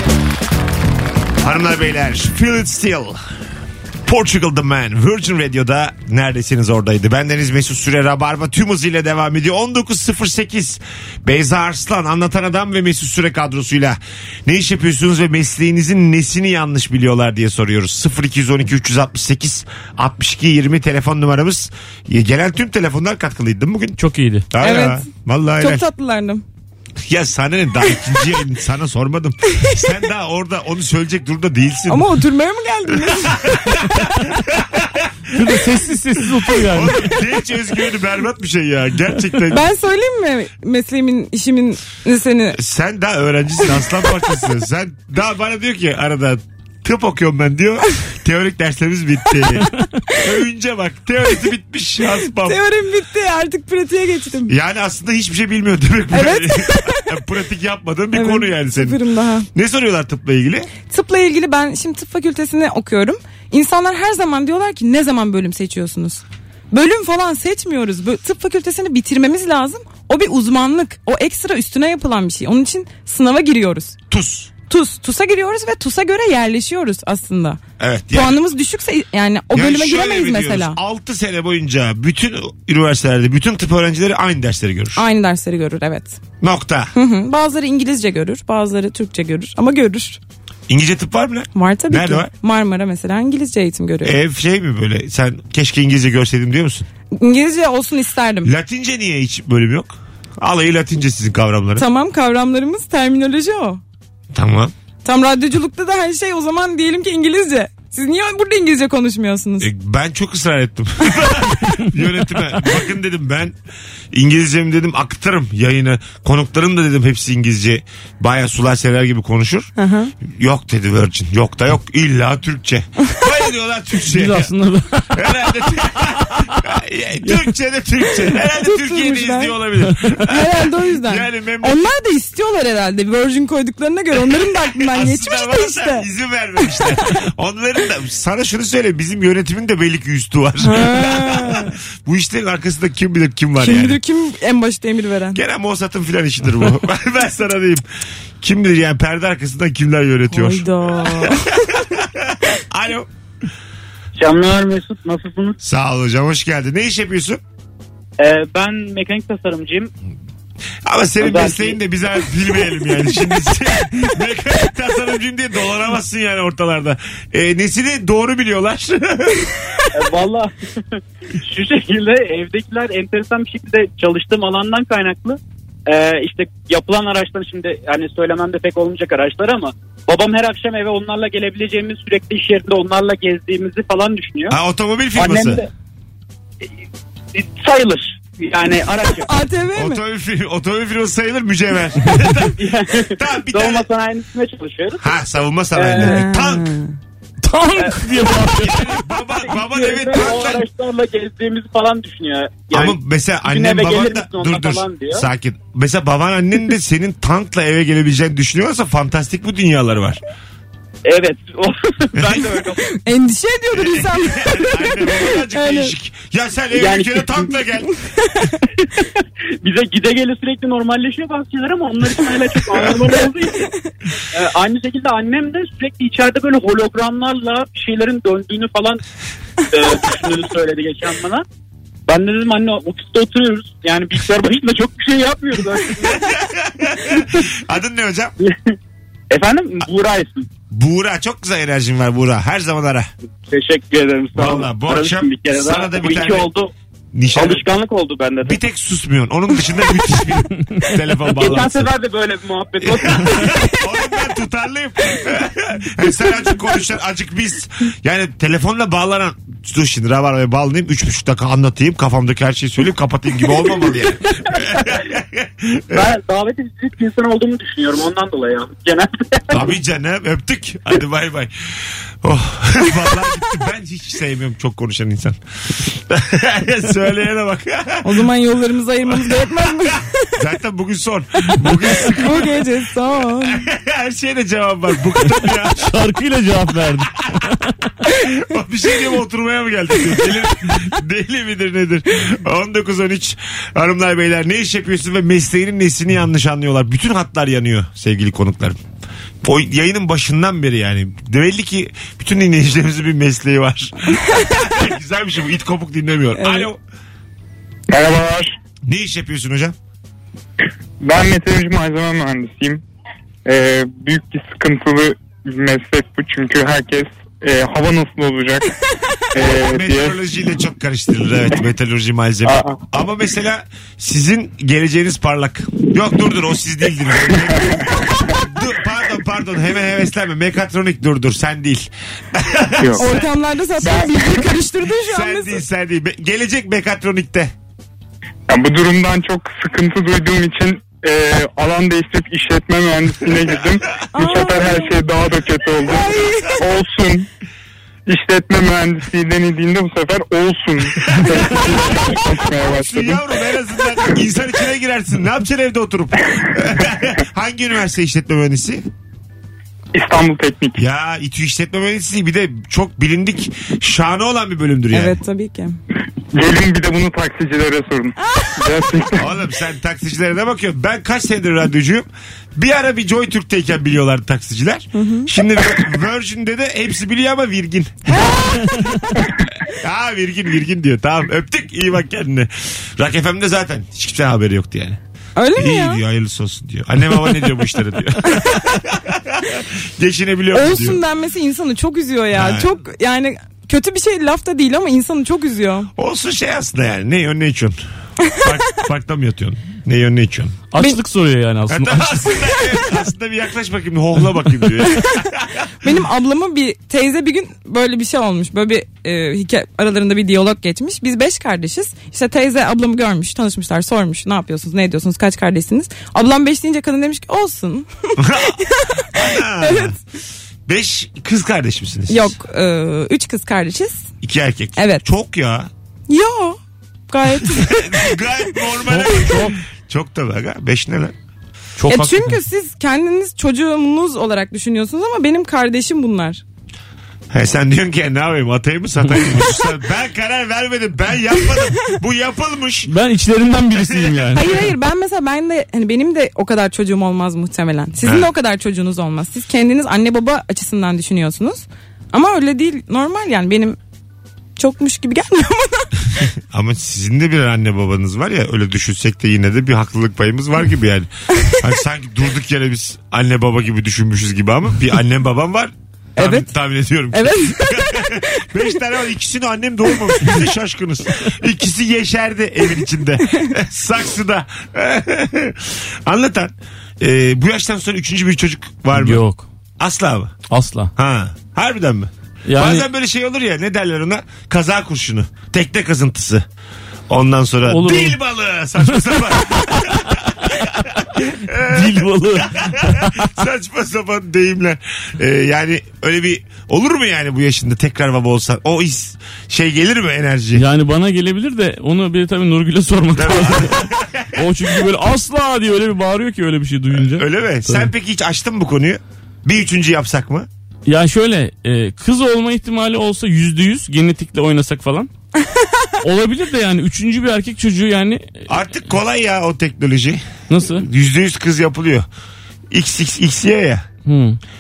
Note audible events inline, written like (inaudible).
Hanımlar beyler Feel It Still Portugal The Man Virgin Radio'da neredesiniz oradaydı. Bendeniz Mesut Süre Rabarba tüm hızıyla devam ediyor. 19.08 Beyza Arslan Anlatan Adam ve Mesut Süre kadrosuyla ne iş yapıyorsunuz ve mesleğinizin nesini yanlış biliyorlar diye soruyoruz. 0212 368 62 20 telefon numaramız. Gelen tüm telefonlar katkılıydı değil mi bugün? Çok iyiydi. Hala. Evet. Vallahi helal. Çok tatlılardım. Ya sana ne daha ikinci yayın sana (laughs) sormadım. Sen daha orada onu söyleyecek durumda değilsin. Ama oturmaya mı (laughs) geldiniz? Şurada sessiz sessiz otur yani. Oğlum Genç özgüveni berbat bir şey ya. Gerçekten. ben söyleyeyim mi mesleğimin, işimin ne seni? Sen daha öğrencisin aslan parçası. Sen daha bana diyor ki arada tıp okuyorum ben diyor. Teorik derslerimiz bitti. Övünce bak teorisi bitmiş aspam. Teorim bitti artık pratiğe geçtim. Yani aslında hiçbir şey bilmiyor demek. bu. Evet. Yani (laughs) Pratik yapmadığın bir Evet, konu yani senin. Sıfırım daha. Ne soruyorlar tıpla ilgili? Tıpla ilgili ben şimdi tıp fakültesini okuyorum. İnsanlar her zaman diyorlar ki ne zaman bölüm seçiyorsunuz? Bölüm falan seçmiyoruz. Bö- tıp fakültesini bitirmemiz lazım. O bir uzmanlık. O ekstra üstüne yapılan bir şey. Onun için sınava giriyoruz. Tuz. TUS. TUS'a giriyoruz ve TUS'a göre yerleşiyoruz aslında. Evet. Puanımız düşükse yani o Yani bölüme şöyle giremeyiz mi diyoruz? mesela. 6 sene boyunca bütün üniversitelerde bütün tıp öğrencileri aynı dersleri görür. Aynı dersleri görür evet. Nokta. Hı hı. Bazıları İngilizce görür, bazıları Türkçe görür ama görür. İngilizce tıp var mı lan? Var tabii Nerede ki. var? Marmara mesela İngilizce eğitim görüyor. Ev şey mi böyle sen keşke İngilizce görseydim diyor musun? İngilizce olsun isterdim. Latince niye hiç bölüm yok? Alayı Latince sizin kavramları. Tamam kavramlarımız terminoloji o. tamam. Tam radyoculukta da her şey o zaman diyelim ki İngilizce. Siz niye burada İngilizce konuşmuyorsunuz? E, ben çok ısrar ettim. (laughs) Yönetime bakın dedim ben İngilizcemi dedim aktarım yayını. Konuklarım da dedim hepsi İngilizce. Baya sular sever gibi konuşur. Yok dedi Virgin. Yok da yok. İlla Türkçe. Bayılıyorlar Türkçe'ye. Biz aslında (laughs) Herhalde (laughs) Türkçe de Türkçe. Herhalde Çok Türkiye'deyiz duymuşlar. diye olabilir. Herhalde o yüzden. (laughs) Yani memleket- Onlar da istiyorlar herhalde. Virgin koyduklarına göre onların da aklından geçmiş (laughs) Aslında de bana da işte. izin (laughs) vermemişler. Onların da sana şunu söyle bizim yönetimin de belli ki üstü var. (laughs) bu işlerin arkasında kim bilir kim var Kim yani. bilir kim en başta emir veren. Gene Mossad'ın filan işidir (laughs) bu. ben sana diyeyim. Kim bilir yani perde arkasından kimler yönetiyor. (laughs) Hayda. Alo. Canlar Mesut nasılsınız? Sağ ol hocam hoş geldin. Ne iş yapıyorsun? Ee, ben mekanik tasarımcıyım. Ama senin Ben- mesleğin de bize bilmeyelim yani. Şimdi sen (laughs) mekanik tasarımcıyım diye dolanamazsın yani ortalarda. E, nesini doğru biliyorlar. (laughs) Ee, Valla (laughs) şu şekilde evdekiler enteresan bir şekilde çalıştığım alandan kaynaklı. Ee, işte yapılan araçlar şimdi hani söylemem de pek olmayacak araçlar ama babam her akşam eve onlarla gelebileceğimiz sürekli iş yerinde onlarla gezdiğimizi falan düşünüyor. ha, otomobil firması. Annem de Ee, sayılır. Yani araç yok. ATV mi? Otomobil, fir- otomobil firması sayılır (laughs) mücevher. tamam (laughs) bir Savunma tane. sanayisinde çalışıyoruz. Ha savunma sanayileri. Ee. Tank. tank diye (laughs) bağırıyor. Baba, baban Ve evet o tankla. araçlarla gezdiğimizi falan düşünüyor. Yani Ama mesela "Bugün annen eve gelir baban da misin ona?" dur dur falan diyor. sakin. Mesela baban annen de senin tankla eve gelebileceğini düşünüyorsa fantastik bu dünyaları var. Evet. (laughs) ben de öyle. Endişe ediyordur insan. (laughs) Aynen birazcık Öyle. değişik. Ya sen eve Yani- bir kere tankla gel. Bize gide gele sürekli normalleşiyor bazı şeyler ama onlar için hala çok anlamalı olduğu için. Ee, aynı şekilde annem de sürekli içeride böyle hologramlarla bir şeylerin döndüğünü falan e, düşündüğünü söyledi geçen bana. Ben de dedim anne ofiste oturuyoruz. Yani bilgisayar başında çok bir şey yapmıyoruz. aslında." Adın ne hocam? (laughs) Efendim Buğra ismi. Buğra çok güzel enerjin var Buğra. Her zaman ara. Teşekkür ederim. Sağ olun. Vallahi bu Aradım akşam bir kere daha. sana da bir Bu iki tane- oldu. Nişan. Alışkanlık oldu bende de. Bir tek susmuyorsun. Onun dışında müthiş (laughs) bir telefon Geçen bağlantısı. sefer de böyle bir muhabbet oldu. (laughs) Oğlum ben tutarlıyım. (laughs) Hem sen acık konuşan acık biz. Yani telefonla bağlanan dur şimdi rabarmaya bağlanayım. Üç buçuk dakika anlatayım. Kafamdaki her şeyi söyleyip kapatayım gibi olmamalı yani. ben daveti ciddi bir insan olduğumu düşünüyorum ondan dolayı. Genelde. Tabii canım öptük. Hadi bay bay. Oh, (laughs) vallahi gitti. Ben hiç sevmiyorum çok konuşan insan. (laughs) Söyleyene bak. (laughs) o zaman yollarımızı ayırmamız gerekmez mi? Zaten bugün son. Bugün sıkı Bu gece son. (laughs) Her şeye de cevap var. Bıktım ya. (laughs) Şarkıyla cevap verdim. (laughs) bir şey diyeyim oturmaya mı geldik? diyor. Deli, (laughs) deli midir nedir? 19-13 hanımlar beyler ne iş yapıyorsun ve mesleğinin nesini yanlış anlıyorlar. Bütün hatlar yanıyor sevgili konuklarım. O yayının başından beri yani. Belli ki bütün dinleyicilerimizin bir mesleği var. Güzel bir şey bu. İt kopuk dinlemiyor. Alo. Merhabalar. Ne iş yapıyorsun hocam? Ben meteoroloji malzeme mühendisiyim. Ee, büyük bir sıkıntılı bir meslek bu çünkü herkes e, hava nasıl olacak e, diye. Meteorolojiyle çok karıştırılır evet meteoroloji malzeme. Aa. Ama mesela sizin geleceğiniz parlak. Yok dur dur o siz değildiniz. dur, pardon pardon hemen heveslenme. Mekatronik dur dur sen değil. Yok. Ortamlarda zaten bilgiyi karıştırdın şu an. sen mesela. değil sen değil. Be- gelecek mekatronikte. Yani bu durumdan çok sıkıntı duyduğum için e, alan değiştirip işletme mühendisliğine girdim. bu sefer her şey daha da kötü oldu. Olsun. İşletme mühendisliği denildiğinde bu sefer olsun. Konuşmaya Şu başladım. yavrum en azından insan içine girersin. Ne yapacaksın evde oturup? (laughs) Hangi üniversite işletme mühendisi? İstanbul Teknik. Ya İTÜ işletme mühendisliği bir de çok bilindik şanı olan bir bölümdür yani. Evet tabii ki. Gelin bir de bunu taksicilere sorun. Gerçekten. Oğlum sen taksicilere ne bakıyorsun? Ben kaç senedir radyocuyum. Bir ara bir Joy Türk'teyken biliyorlar taksiciler. Şimdi Virgin'de de hepsi biliyor ama (laughs) Virgin. ha Virgin Virgin diyor. Tamam öptük iyi bak kendine. Rock FM'de zaten hiç kimsenin haberi yoktu yani. Öyle mi İyi ya? diyor hayırlısı olsun diyor. Annem baba ne diyor bu işlere (laughs) diyor. Geçinebiliyor mu diyor. Olsun denmesi insanı çok üzüyor ya. Ha. Çok yani kötü bir şey laf da değil ama insanı çok üzüyor. Olsun şey aslında yani. Ne yiyorsun ne içiyorsun. Park, parkta mı yatıyorsun? Ne yiyorsun ne içiyorsun? Açlık soruyor yani aslında. Hatta aslında, evet, aslında bir yaklaş bakayım bir hohla bakayım diyor. Hmm. Benim ablamın bir teyze bir gün böyle bir şey olmuş. Böyle bir e, hikaye, aralarında bir diyalog geçmiş. Biz beş kardeşiz. İşte teyze ablamı görmüş, tanışmışlar, sormuş. Ne yapıyorsunuz, ne ediyorsunuz, kaç kardeşsiniz? Ablam beş deyince kadın demiş ki (laughs) olsun. evet. Beş kız kardeş misiniz? siz? Yok, e, üç kız kardeşiz. İki erkek. Evet. Çok ya. (laughs) Yo, gayet. Gayet normal. çok. Çok da aga. Beş ne lan? (laughs) Çok ya haklısın. E, çünkü siz kendiniz çocuğunuz olarak düşünüyorsunuz ama benim (laughs) kardeşim bunlar. He, sen diyorsun ki ne yapayım atayım mı satayım (laughs) mı? Sen- ben karar vermedim. Ben yapmadım. Bu yapılmış. Ben içlerinden birisiyim yani. Hayır hayır ben mesela ben de hani benim de o kadar çocuğum olmaz muhtemelen. Sizin de o kadar çocuğunuz olmaz. Siz kendiniz anne baba açısından düşünüyorsunuz. Ama öyle değil normal yani benim çokmuş gibi gelmiyor (laughs) bana. Ama sizin de bir anne babanız var ya öyle düşünsek de yine de bir haklılık payımız var gibi yani. Hani sanki durduk yere biz anne baba gibi düşünmüşüz gibi ama bir annem babam var. Tahmin- Evet. Tahmin ediyorum. ki. Evet. Beş tane var. İkisini annem doğurmamış. Biz de şaşkınız. İkisi yeşerdi evin içinde. (laughs) Saksıda. (laughs) Anlatan. e, bu yaştan sonra üçüncü bir çocuk var mı? Yok. Asla mı? Asla. Ha. Harbiden mi? Yani- Bazen böyle şey olur ya ne derler ona? Kaza kurşunu. Tekne kazıntısı. Ondan sonra Olur, dil olur. balığı saçma (laughs) sapan Dil balığı. saçma sapan deyimler. E, yani öyle bir olur mu yani bu yaşında tekrar baba olsan o his şey gelir mi enerji? Yani bana gelebilir de onu bir tabii Nurgül'e sormak lazım. o çünkü böyle asla diye öyle bir bağırıyor ki öyle bir şey duyunca. Öyle mi? Sen peki hiç açtın mı bu konuyu? Bir üçüncü yapsak mı? Ya şöyle e, kız olma ihtimali olsa yüzde yüz genetikle oynasak falan. Olabilir de yani üçüncü bir erkek çocuğu yani e, Artık kolay ya o teknoloji. nasıl? Yüzde yüz kız yapılıyor. XXXY ya. Hmm.